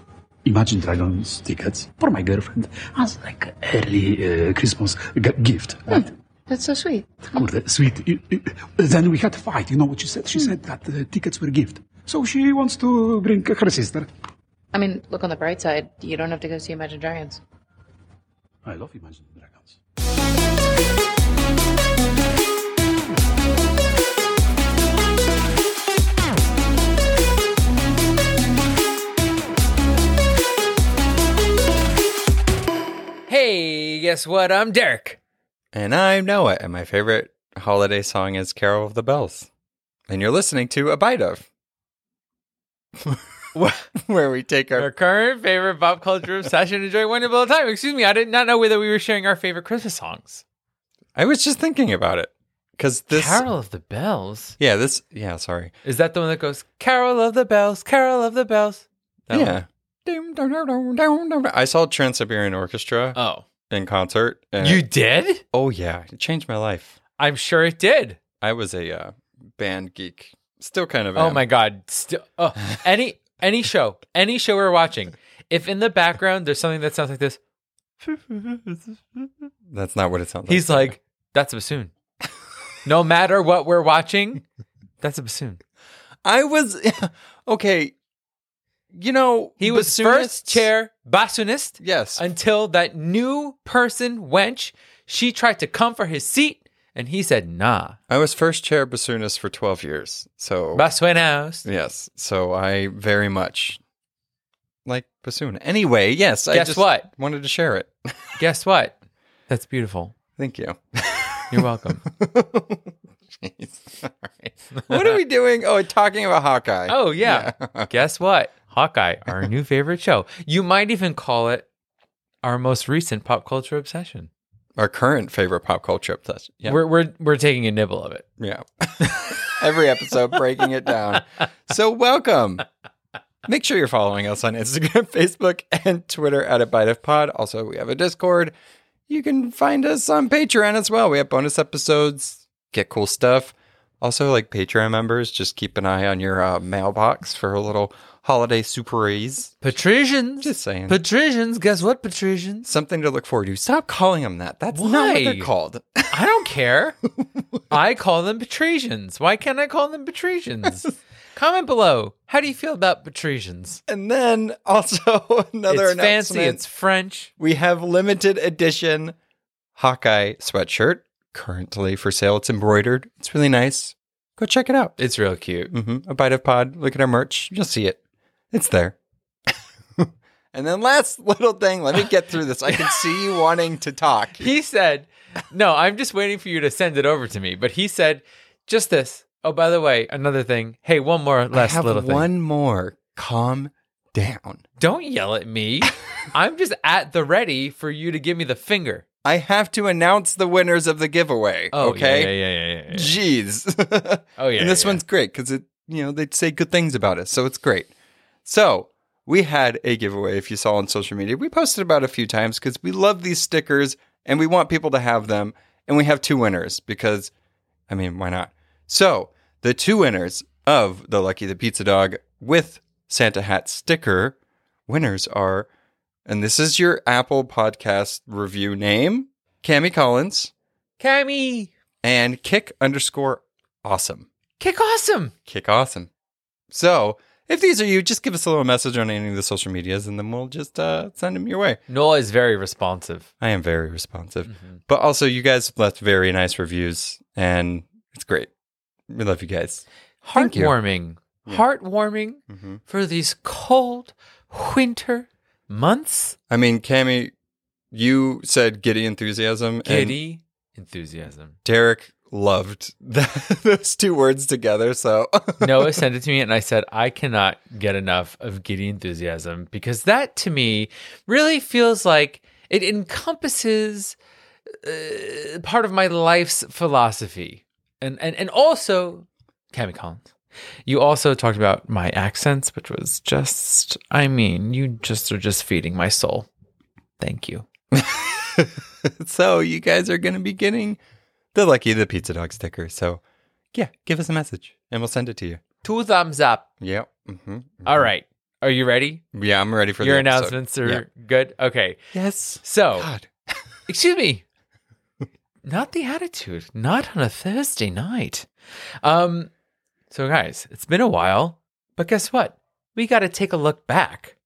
Imagine Dragons tickets for my girlfriend as like early uh, Christmas g- gift. right? That's so sweet. Kurde, sweet. I- I- Then we had a fight. You know what she said? She said that the tickets were a gift. So she wants to bring her sister. I mean, look on the bright side. You don't have to go see Imagine Dragons. I love Imagine Dragons. Hey, guess what? I'm Derek. And I'm Noah, and my favorite holiday song is Carol of the Bells. And you're listening to A Bite of, where we take Our our. current favorite pop culture obsession. Enjoy wonderful time. Excuse me, I did not know whether we were sharing our favorite Christmas songs. I was just thinking about it. Because this. Carol of the Bells. Yeah, this. Yeah, sorry. Is that the one that goes Carol of the Bells, Carol of the Bells? That yeah. one? Dum, dum, dum, dum, dum, dum, dum. I saw Trans Siberian Orchestra Oh, in concert. and- you did? Oh, yeah. It changed my life. I'm sure it did. I was a uh, band geek. Still kind of. Oh am. my god! Still, oh, any any show, any show we're watching, if in the background there's something that sounds like this, That's not what it sounds like. he's like, "That's a bassoon." No matter what we're watching, that's a bassoon. I was. okay. You know, He was bassoonists- first chair bassoonist Yes. until that new person wench. She tried to come for his seat, and he said, "Nah, I was first chair bassoonist for 12 years. So, bassoonist." yes. So I very much like bassoon. Anyway, yes. I Guess just what? Wanted to share it. Guess what? That's beautiful. Thank you. You're welcome. Jeez. All right. What are we doing? Oh, talking about Hawkeye. Oh yeah. Guess what? Hawkeye, our new favorite show. You might even call it our most recent pop culture obsession. Our current favorite pop culture obsession. Yeah. We're we're we're taking a nibble of it. yeah. Every episode breaking it down. So, welcome. Make sure you're following us on Instagram, Facebook, and Twitter at A Bite of Pod. Also, we have a Discord. You can find us on Patreon as well. We have bonus episodes, get cool stuff. Also, like Patreon members, just keep an eye on your uh, mailbox for a little holiday surprise. Patricians. Just saying. Patricians, guess what, Patricians? Something to look forward to. Stop calling them that. That's not what Why? they're called. I don't care. I call them Patricians. Why can't I call them Patricians? Comment below. How do you feel about Patricians? and then also another it's fancy, announcement. it's French. we have limited edition Hawkeye sweatshirt currently for sale. It's embroidered. It's really nice. Go check it out. It's real cute. hmm A bite of pod. Look at our merch. You'll see it. It's there. and then last little thing. Let me get through this. I can see you wanting to talk. He said, No, I'm just waiting for you to send it over to me. But he said, Just this. Oh, by the way, another thing. Hey, one more last I have little thing. one more. Calm down. Don't yell at me. I'm just at the ready for you to give me the finger. I have to announce the winners of the giveaway. Oh, okay. Yeah, yeah, yeah, yeah, yeah. Jeez. Oh, yeah. and this yeah, one's great because it, you know, they say good things about us, so it's great. So we had a giveaway. If you saw on social media, we posted about it a few times because we love these stickers and we want people to have them. And we have two winners because, I mean, why not? So the two winners of the Lucky the Pizza Dog with Santa hat sticker winners are, and this is your Apple Podcast review name, Cami Collins yeah. Cammy, and Kick underscore Awesome kick awesome. kick awesome. So if these are you, just give us a little message on any of the social medias and then we'll just uh, send them your way. Noah is very responsive. I am very responsive. But also, you guys left very nice reviews and it's great. We love you guys. Thank you. Mm-hmm. Heartwarming. Heartwarming for these cold winter months. I mean, Cami, you said giddy enthusiasm. And Giddy enthusiasm. Derek loved that, those two words together. So Noah sent it to me, and I said, I cannot get enough of giddy enthusiasm because that to me really feels like it encompasses uh, part of my life's philosophy. And, and, and also, Cami Collins, you also talked about my accents, which was just, I mean, you just are just feeding my soul. Thank you. so you guys are going to be getting the Lucky the Pizza Dog sticker. So yeah, give us a message and we'll send it to you. Two thumbs up. Yep. Mm-hmm. All right. Are you ready? Yeah, I'm ready for Your the episode. announcements are Yeah. good. Okay. Yes. So, God. excuse me. Not the attitude. Not on a Thursday night. Um so guys, it's been a while, but guess what? We got to take a look back